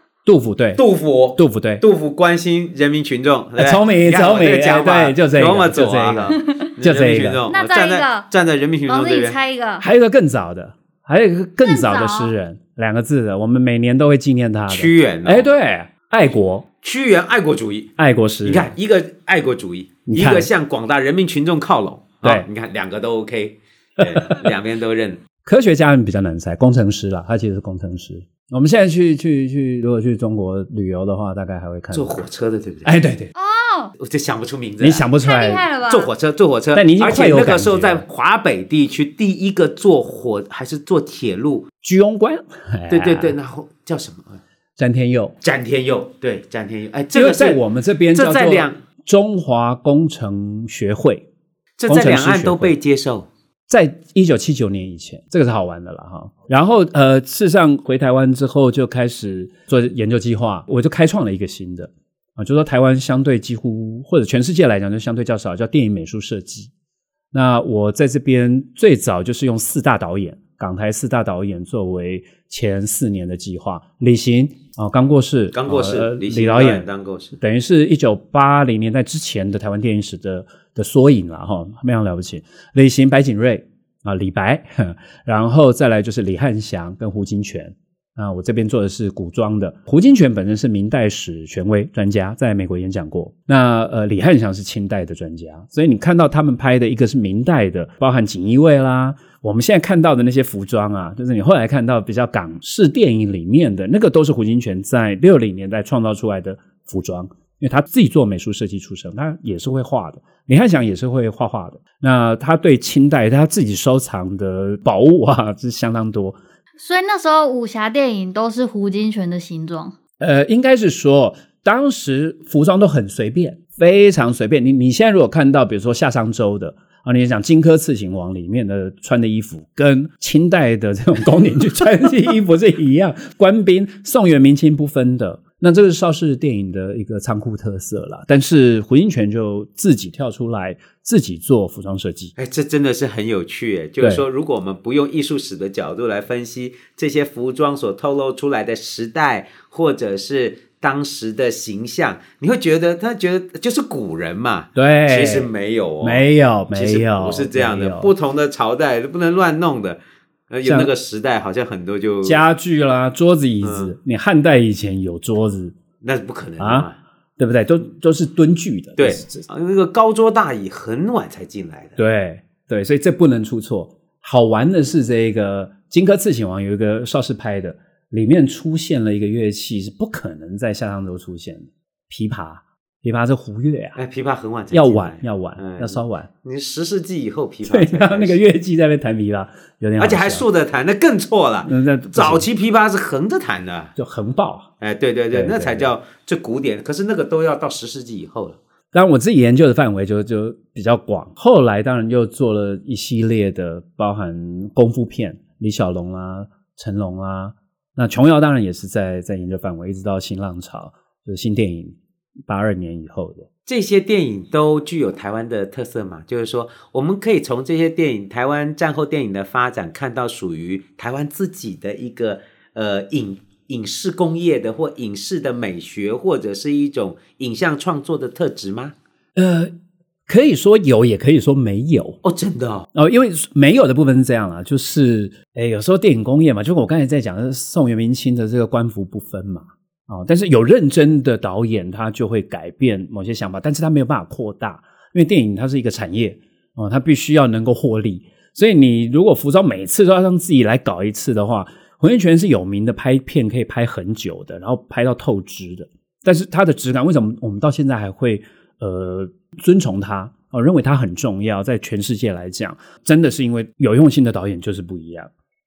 杜甫对，杜甫，杜甫对，杜甫关心人民群众，对不对哎聪明你看我聪明这个讲法哎对就这一个多么左啊就人就这民一个群众那我再一站个在站在人民群老众师这你边，猜一个，还有一个更早的，还有一个更早的更早诗人，两个字的，我们每年都会纪念他的。屈原哦，哎，对，爱国，屈原爱国主义，爱国诗人。你看，，一个爱国主义，你一看个向广大人民群众靠拢。对啊你看两个都 OK，对两边都认。科学家比较难猜，工程师啦，他其实是工程师。我们现在去去去，如果去中国旅游的话，大概还会看坐火。车的对不对？哎，对对，我就想不出名字来。啊你想不出太厉害来，了吧？坐火车，坐火车。但你已经而快且有那感个时候觉在了华北地区第一个坐火还是坐铁路？居庸关，对对对，哎，然后叫什么？ 詹天佑，詹天佑，对，詹天佑。哎，这因为个在是我们这边这叫在做两中华工程学会，这工在程两师岸学都会被接受。在一九七九年以前，这个是好玩的了哈。然后呃，事实上回台湾之后就开始做研究计划，我就开创了一个新的啊，就说台湾相对几乎或者全世界来讲就相对较少，叫电影美术设计。那我在这边最早就是用四大导演，港台四大导演作为前四年的计划，李行、啊，刚过世，刚过世，呃行李导演刚过世，等于是一九八零年代之前的台湾电影史的的缩影了哈，非常了不起。李行、白景瑞啊、李白，呵然后再来就是李汉祥跟胡金铨。啊，我这边做的是古装的。胡金铨本身是明代史权威专家，在美国演讲过。那呃，李汉祥是清代的专家，所以你看到他们拍的一个是明代的，包含锦衣卫啦，我们现在看到的那些服装啊，就是你后来看到比较港式电影里面的那个，都是胡金铨在六零年代创造出来的服装，因为他自己做美术设计出身，他也是会画的。李汉祥也是会画画的，那他对清代他自己收藏的宝物啊，是相当多。所以那时候武侠电影都是胡金铨的形状。呃，应该是说当时服装都很随便，非常随便。你你现在如果看到，比如说夏商周的。啊，你讲《荆轲刺秦王》里面的穿的衣服，跟清代的这种宫廷去穿的衣服是一样，官兵宋元明清不分的。那这个是邵氏电影的一个仓库特色啦。但是胡金铨就自己跳出来，自己做服装设计。哎，这真的是很有趣耶！就是说，如果我们不用艺术史的角度来分析这些服装所透露出来的时代，或者是当时的形象，你会觉得他觉得就是古人嘛？对，其实没有哦，哎没有，其没实有，不是这样没的。有不同的朝代不能乱弄的。呃，有像那个时代好像很多就家具啦、桌子、椅子，嗯你汉代以前有桌子，那是不可能的啊嘛。对不对？都都是蹲踞的，对都是这啊那个高桌大椅很晚才进来的。对对，所以这不能出错。好玩的是这个《荆轲刺秦王》有一个邵氏拍的，里面出现了一个乐器是不可能在夏商周出现的，琵琶。琵琶是胡乐啊，哎，琵琶很晚才要进来晚要晚、嗯要稍晚。你十世纪以后琵琶对，啊才 然后那开个始乐器在那边弹琵琶，有点好而且还笑竖着弹，那更错了。嗯那早期琵琶是横着弹的，就横抱。哎，对对对，对对那才叫这古典。可是那个都要到十世纪以后了。当然，我自己研究的范围就就比较广。后来当然又做了一系列的，包含功夫片，李小龙啦、成龙啦。那琼瑶当然也是在在研究范围，一直到新浪潮，就是新电影八二年以后的。这些电影都具有台湾的特色嘛，就是说，我们可以从这些电影，台湾战后电影的发展，看到属于台湾自己的一个呃影影视工业的或影视的美学，或者是一种影像创作的特质吗？呃，可以说有，也可以说没有。哦，真的哦，哦，因为没有的部分是这样啦，就是诶，有时候电影工业嘛，就跟我刚才在讲的宋元明清的这个官服不分嘛，哦，但是有认真的导演，他就会改变某些想法，但是他没有办法扩大，因为电影它是一个产业哦，它必须要能够获利，所以你如果服装每次都要让自己来搞一次的话，火焰拳是有名的拍片可以拍很久的，然后拍到透支的，但是它的质感为什么我们到现在还会呃尊崇它？哦，认为它很重要，在全世界来讲，真的是因为有用心的导演就是不一样